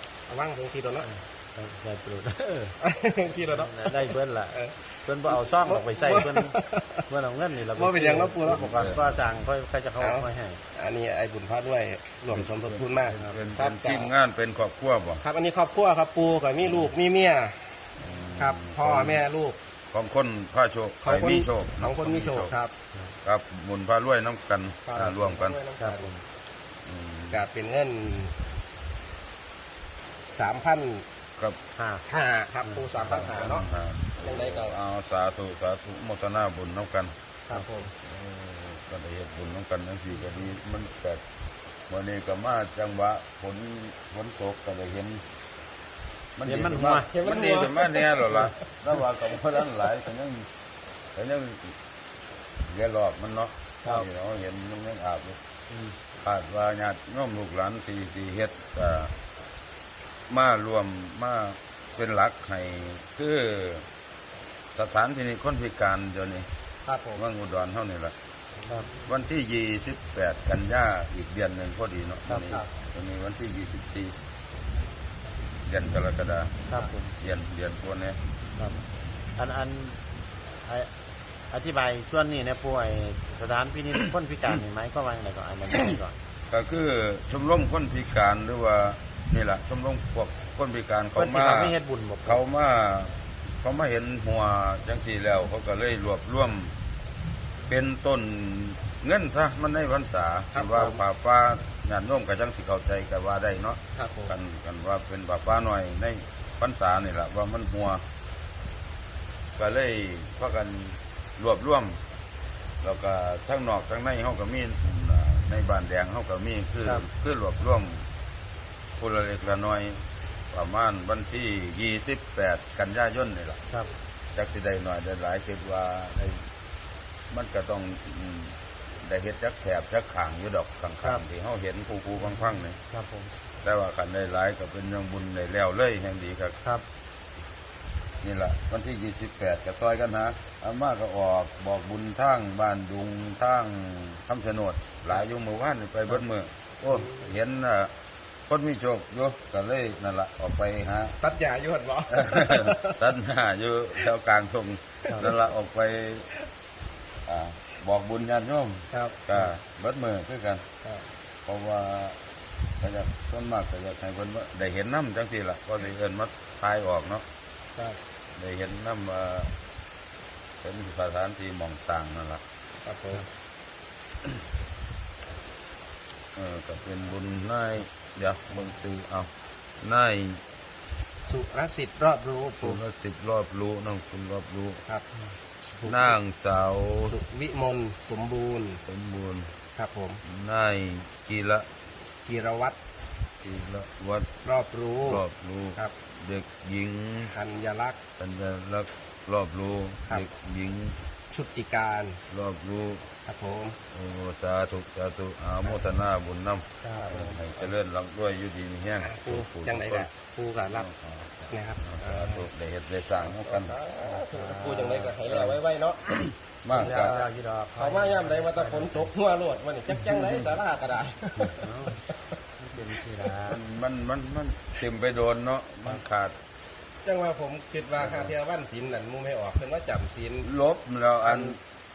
เอาว่างถึงสี่ตัวเนาะต้องใส่ปลุดเออสี่ตัวเนาะได้เพิ่นล่ะเออเพิ่นบ่เอาซ่องออกไปใส่เพิ่น เพิ่นเอาเงินนี่เราบ่เป็นหยังเนาะปู่เนาะ บอกว่าว่าสั่งค่อยค่อยจะเข้ามาให้ อันนี้ไอ้บุญพระด้วยรวมสมทบทุนมากเป็นครัเป็บนทีมงานเป็นครอบครัวบ่ครับ อันนี้ครอบครัวครับปูกับมีลูกมีเมียครับ พ่อแม่ลูกของคนพระโชคของคนมีโชคของคนมีโชคครับ ครับบุญพระรวยน้ำกันอ่าร่วมกันครับผมอืมก็เป็นเงินสามพันครับห้า ห้าครับปูสามพันห้าเนาะอ่า ยังไงก็เอาสาธุสาธุโมทนาบุญน้ำกันครับผมเออก็ได้เฮ็ดบุญน้ำกันทั้งสี่ก็ดีมันแปลกวันนี้ก็มาจังหวะฝนฝนตกก็ได้เห็นเห็นมันดีหัวขึ้มันดีขึ้นมาแน่หรอล่ะแล้วว่ากับพนั้นหลายก็ยังก็ยังเลี้ยรอบมันเนาะนี่เราเห็นมันยังอาบอยู่อืมคาดว่าญาติโยมลูกหลานสี่สี่เฮ็ดก็มารวมมาเป็นหลักให้คือ สถานที่นี้คนพิการเดี๋ยวนี้ครับผมว่างอุดรเท่านี้ละครับวันที่ยี่สิบแปดกันยาอีกเดือนหนึ่งพอดีเนาะครับวันนี้ครับวันนี้วันที่ยี่สิบสี่เดือนกรกฎาครับผมเดือนเดือนพวกนี้ครับ อันอันไออธิบายส่วนนี้เนี่ยป่วยสถานพินิจคนพิการนี่ไหมก็ว่าอย่างไรก่อนอันนั้นก่อนก็คือชมรมคนพิการหรือว่านี่แหละชมรมพวกคนพิการเขาเพิ่นสิมามาไม่เฮ็ดบุญบ่เขามา เขามาเห็นหัวจังสีแล้ว เขาก็เลยรวบรวม เป็นต้นเงินซะมันในพรรษาครับที่ว่าผม ป่าป้าญาติโยมกับจังสิเข้าใจกันว่าได้เนาะครับผมกันกันว่าเป็นป่าป้าหน่อยในพรรษานี่แหละว่ามันหัว ก็เลยพากันรวบรวม แล้วก็ทั้งนอกทั้งในเฮาก็มีอ่าในบ้านแดงเฮาก็มีคือ ครับ คือรวบรวมผู้ละเล็กละน้อย ประมาณวันที่ 28 กันยายนนี่ล่ะครับจักสิได้หน่อยได้หลายคิดว่าได้มันก็ต้องอืมได้เฮ็ดจักแถบจักขางอยู่ดอกข้างๆที่เฮาเห็นคู่ๆพังๆนี่ครับผมแต่ว่าคันได้หลายก็เป็นเรื่องบุญได้แล้วเลยแห่งดีครับ ครับ นี่แหละวันที่ 28กับซอยกันนะอาม่าก็ออกบอกบุญทางบ้านดุงทางคำชะโนด หลายอยู่เมื่อวานนี่ไปเบิดมือโอ้เห็นอะ คนมีโชคอยู่ก็เลยนั่นละออกไปหา ตัดหญ้าอยู่หั่นบ่ตัดหน้าอยู่แถวกลางทงนั่นละออกไปอ่าบอกบุญญาติโยมครับก็เบิดมือคือกันครับเพราะว่าก็อยากส่วนมากก็อยากให้เพิ่นว่าได้เห็นน้ำจังสี่ล่ะก็สิเอิ้นมาทายออกเนาะครับได้เห็นน้ำว่าเป็นสถานที่หมองสร้างนั่นแหละครับผม เออก็เป็นบุญนายเดี๋ยวเบิ่งซื้อเอานายสุรสิทธิ์รอบรู้คุปู่ณสิบรอบรู้น้องคุณรอบรู้ครับนางสาวสุวิมลสมบูรณ์สมบูรณ์ครับผมนายกีระกีรวัตรกีระวัดรอบรู้รอบรู้ ครับเด็กหญิงธัญลักษณ์ ปัญญาลักษณ์รอบรู้ครับ เด็กหญิง ชุติการรอบรู้ครับผมโอ้สาธุสาธุอาโมทนาบุญน้ครับำให้เจริญรักด้วยอยู่ดีมีแห้งปูจังไหนแหละปูกับรับนะครับสาธุได้เฮ็ดได้สร้างให้กัน ปูจังไหนก็ให้แล้วไว้ๆเนาะมากยากัวยาวยี่ดอกเขามาย่ำใดว่าแตะฝนตกหัวโลดวันนี้จักจังไหนสาราก็ได้ เป็นที่ละมันมันมันติมไปโดนเนาะมันขาด จังว่าผมคิดว่าคาเทียวันศีลนั่นมูไม่ออกเพิ่นว่าจำศีลลบแล้วอัน